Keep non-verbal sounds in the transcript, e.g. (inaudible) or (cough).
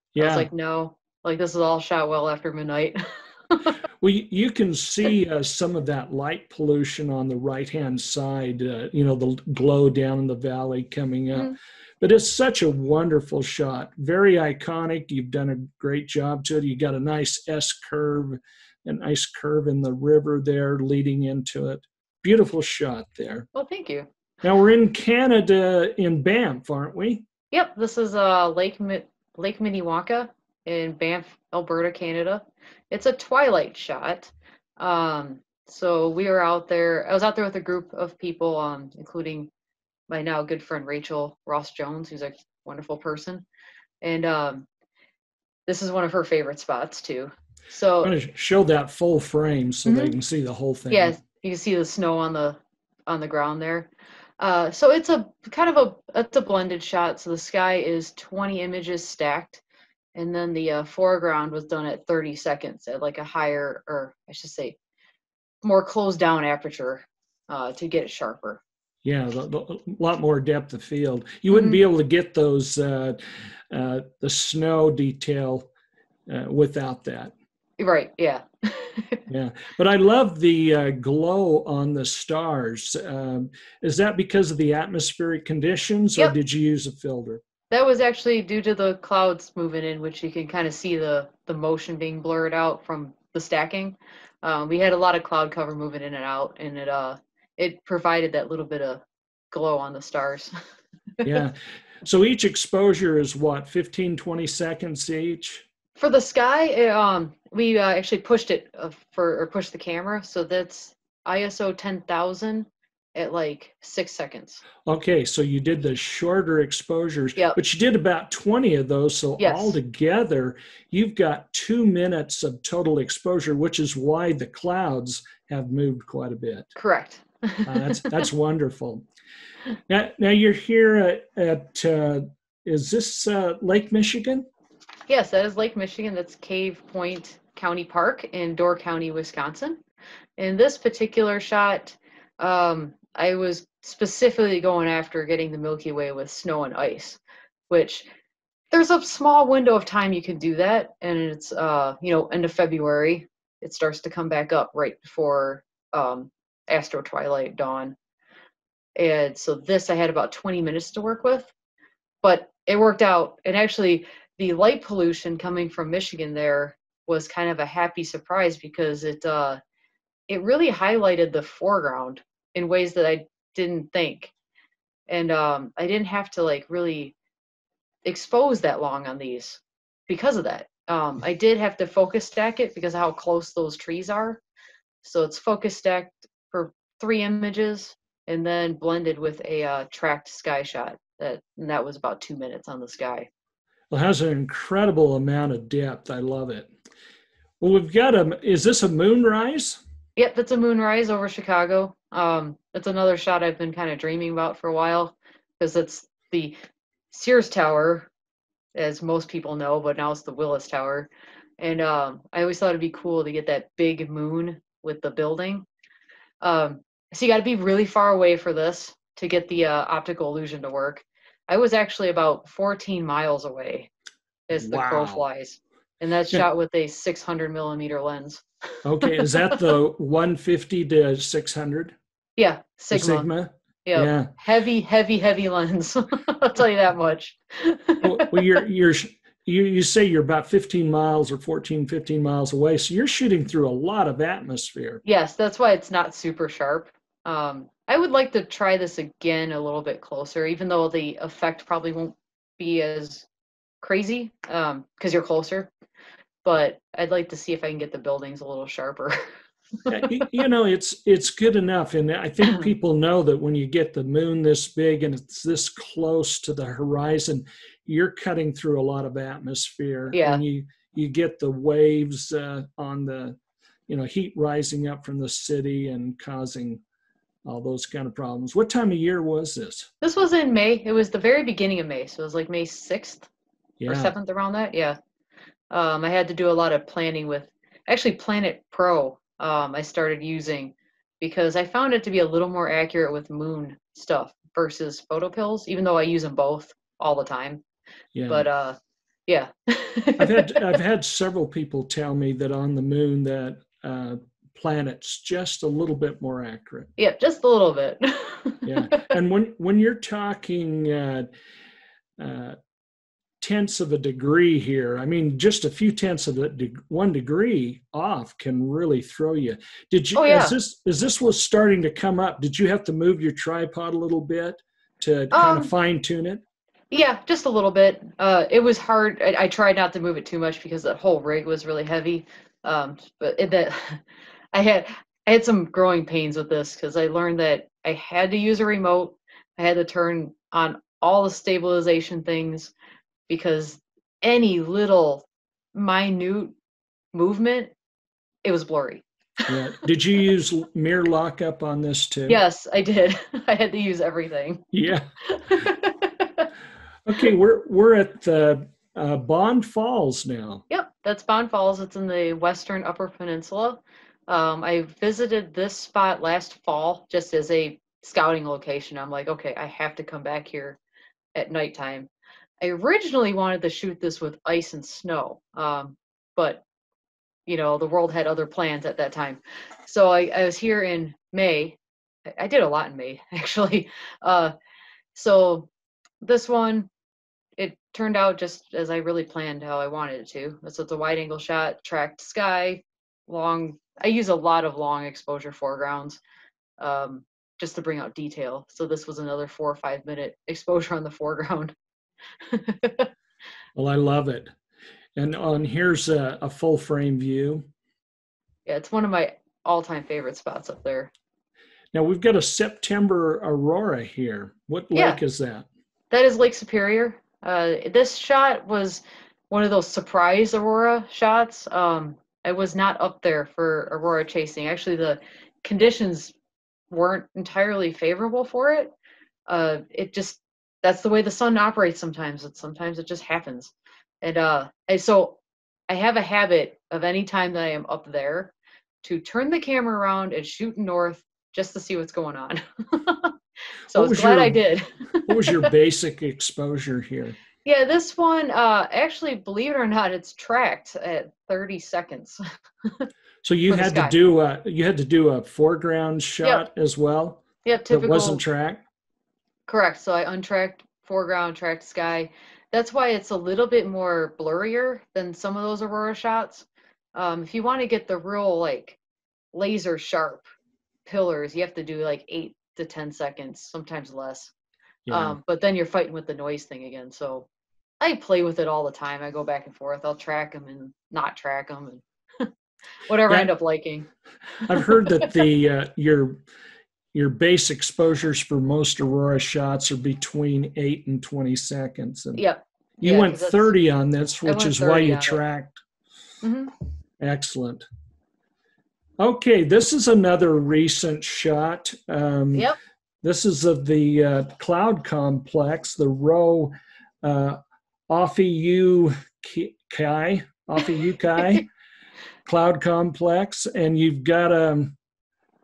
Yeah. I was like, no, like this is all shot well after midnight. (laughs) (laughs) well, you can see uh, some of that light pollution on the right hand side, uh, you know, the glow down in the valley coming up. Mm-hmm. But it's such a wonderful shot, very iconic. You've done a great job to it. You got a nice S curve, a nice curve in the river there leading into it. Beautiful shot there. Well, thank you. Now we're in Canada in Banff, aren't we? Yep, this is uh, Lake Lake Minnewanka in Banff, Alberta, Canada. It's a twilight shot. Um, so we were out there. I was out there with a group of people, um, including my now good friend Rachel Ross Jones, who's a wonderful person, and um, this is one of her favorite spots too. So I'm gonna show that full frame so mm-hmm. they can see the whole thing. Yeah, you can see the snow on the on the ground there. Uh, so it's a kind of a it's a blended shot. So the sky is 20 images stacked, and then the uh, foreground was done at 30 seconds at like a higher, or I should say, more closed down aperture uh, to get it sharper. Yeah, a lot more depth of field. You wouldn't mm-hmm. be able to get those uh, uh, the snow detail uh, without that. Right. Yeah. (laughs) yeah, but I love the uh, glow on the stars. Um, is that because of the atmospheric conditions, yep. or did you use a filter? That was actually due to the clouds moving in, which you can kind of see the the motion being blurred out from the stacking. Um, we had a lot of cloud cover moving in and out, and it uh it provided that little bit of glow on the stars. (laughs) yeah. So each exposure is what, 15, 20 seconds each? For the sky, it, um, we uh, actually pushed it uh, for, or pushed the camera. So that's ISO 10,000 at like six seconds. Okay, so you did the shorter exposures, yep. but you did about 20 of those. So yes. altogether, you've got two minutes of total exposure, which is why the clouds have moved quite a bit. Correct. uh, that's (laughs) that's wonderful. Now, now you're here at, at uh, is this uh, Lake Michigan? Yes, that is Lake Michigan. That's Cave Point County Park in Door County, Wisconsin. In this particular shot, um, I was specifically going after getting the Milky Way with snow and ice, which there's a small window of time you can do that, and it's uh, you know end of February. It starts to come back up right before um, Astro Twilight Dawn. And so this I had about 20 minutes to work with, but it worked out. And actually, the light pollution coming from Michigan there was kind of a happy surprise because it uh, it really highlighted the foreground in ways that I didn't think, and um, I didn't have to like really expose that long on these because of that. Um, I did have to focus stack it because of how close those trees are. So it's focus stacked for three images and then blended with a uh, tracked sky shot. That and that was about two minutes on the sky. Well, it has an incredible amount of depth. I love it. Well, we've got a. Is this a moonrise? Yep, that's a moonrise over Chicago. Um, that's another shot I've been kind of dreaming about for a while because it's the Sears Tower, as most people know, but now it's the Willis Tower. And um, I always thought it'd be cool to get that big moon with the building. Um, so you got to be really far away for this to get the uh, optical illusion to work. I was actually about 14 miles away as the wow. crow flies, and that's (laughs) shot with a 600 millimeter lens. Okay, is that the 150 to 600? Yeah, Sigma. Sigma. Yep. Yeah, heavy, heavy, heavy lens. (laughs) I'll tell you that much. well, well, you're you're you, you say you're about 15 miles or 14 15 miles away so you're shooting through a lot of atmosphere yes that's why it's not super sharp um, i would like to try this again a little bit closer even though the effect probably won't be as crazy because um, you're closer but i'd like to see if i can get the buildings a little sharper (laughs) you know it's it's good enough and i think (clears throat) people know that when you get the moon this big and it's this close to the horizon you're cutting through a lot of atmosphere yeah and you you get the waves uh, on the you know, heat rising up from the city and causing all those kind of problems. What time of year was this? This was in May. It was the very beginning of May, so it was like May sixth Yeah. or seventh around that. Yeah. Um, I had to do a lot of planning with actually PlanIt Pro. Um, I started using because I found it to be a little more accurate with moon stuff versus PhotoPills, even though I use them both all the time. yeah. But uh, yeah. I've had (laughs) I've had several people tell me that on the moon that uh, PlanIt's just a little bit more accurate. yeah, just a little bit. Yeah, and when when you're talking uh, uh, tenths of a degree here, I mean just a few tenths of a de- one degree off can really throw you. Did you? Oh, yeah. As this as this was starting to come up, did you have to move your tripod a little bit to kind Um, of fine tune it? Yeah, just a little bit. Uh, it was hard. I, I tried not to move it too much because the whole rig was really heavy. Um, but it, that (laughs) I had I had some growing pains with this because I learned that I had to use a remote. I had to turn on all the stabilization things because any little minute movement, it was blurry. Yeah. (laughs) Did you use mirror lockup on this too? Yes, I did. (laughs) I had to use everything. Yeah. (laughs) Okay, we're we're at the uh, Bond Falls now. Yep, that's Bond Falls. It's in the western Upper Peninsula. Um, I visited this spot last fall just as a scouting location. I'm like, okay, I have to come back here at nighttime. I originally wanted to shoot this with ice and snow, um, but you know the world had other plans at that time. So I, I was here in May. I, I did a lot in May (laughs) actually. Uh, so this one it turned out just as I really planned how I wanted it to. So it's a wide angle shot, tracked sky, long. I use a lot of long exposure foregrounds um, just to bring out detail. So this was another four or five minute (laughs) exposure on the foreground. (laughs) Well, I love it. And on here's a, a full frame view. yeah, it's one of my all time favorite spots up there. Now we've got a September aurora here. What Yeah. lake is that? That is Lake Superior. Uh, this shot was one of those surprise aurora shots. Um, I was not up there for aurora chasing. Actually, the conditions weren't entirely favorable for it. Uh, it just that's the way the sun operates sometimes. It sometimes it just happens. And uh, and so I have a habit of any time that I am up there to turn the camera around and shoot north just to see what's going on. (laughs) so I was glad I your- did. What was your (laughs) basic exposure here? Yeah, this one, uh, actually, believe it or not, it's tracked at 30 seconds. (laughs) So you had to do a you had to do a foreground shot as well. Yep, That typical. wasn't tracked. Correct. So I untracked foreground, tracked sky. That's why it's a little bit more blurrier than some of those Aurora shots. Um, if you want to get the real like laser sharp pillars, you have to do like eight to 10 seconds, sometimes less. Yeah. Um, but then you're fighting with the noise thing again. So I play with it all the time. I go back and forth. I'll track them and not track them and (laughs) whatever I end up liking. I've heard that (laughs) the uh, your your base exposures for most aurora shots are between eight and twenty seconds, and Yep. you yeah, went 'cause that's- thirty on this, which is why you tracked. hmm Excellent. Okay, this is another recent shot. Um, Yep. This is of the uh, cloud complex, the Rho uh, Ophi Kai, Ophiuchi cloud complex, and you've got a,